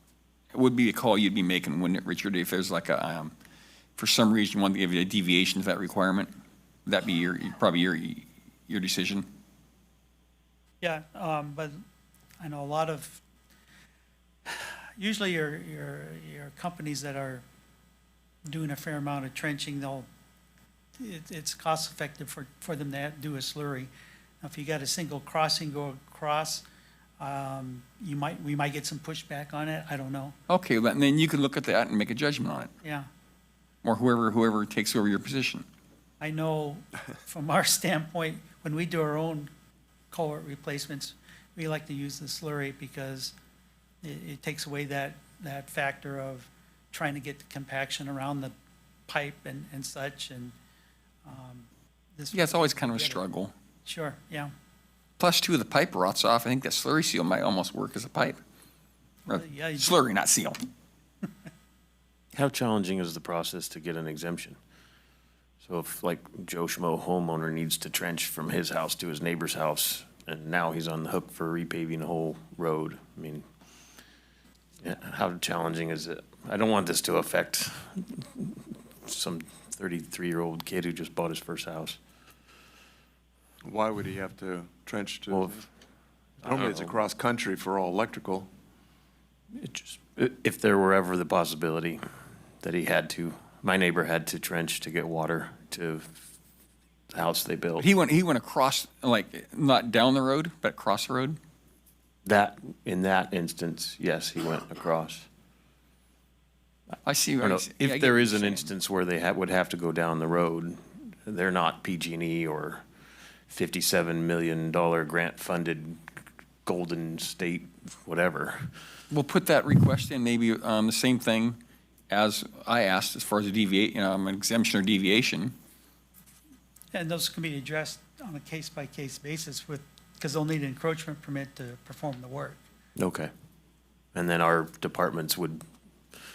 it would be a call you'd be making, wouldn't it, Richard, if there's like a, um, for some reason you wanted to give a deviation to that requirement? That'd be your, probably your, your decision? Yeah, um, but I know a lot of, usually your, your, your companies that are doing a fair amount of trenching, they'll, it, it's cost effective for, for them to do a slurry. Now, If you got a single crossing go across, um, you might, we might get some pushback on it, I don't know, Okay, then then you can look at that and make a judgment on it, yeah. or whoever, whoever takes over your position. I know from our standpoint, when we do our own culvert replacements, we like to use the slurry because it, it takes away that, that factor of trying to get the compaction around the pipe and, and such and, um, this. Yeah, it's always kind of a struggle. Sure, yeah. Plus, two of the pipe rots off. I think that slurry seal might almost work as a pipe. Or Yeah, you- Slurry, not seal. How challenging is the process to get an exemption? So if like Joe Schmo homeowner needs to trench from his house to his neighbor's house, and now he's on the hook for repaving the whole road, I mean, yeah, how challenging is it? I don't want this to affect some thirty-three-year-old kid who just bought his first house. Why would he have to trench Well, to, if- I don't normally it's know. across country for all electrical. It just, i- if there were ever the possibility that he had to, my neighbor had to trench to get water to the house they built. He went, he went across, like, not down the road, but across the road. That, in that instance, yes, he went across. I see. I what don't know, he's- yeah, I if get there what is you're an saying. instance where they ha- would have to go down the road, they're not PG&E E or fifty-seven million dollar grant-funded Golden State, whatever. We'll put that request in, maybe um, the same thing as I asked as far as a deviate, you know, an exemption or deviation. And those can be addressed on a case-by-case basis with, because they'll need an encroachment permit to perform the work. Okay. And then our departments would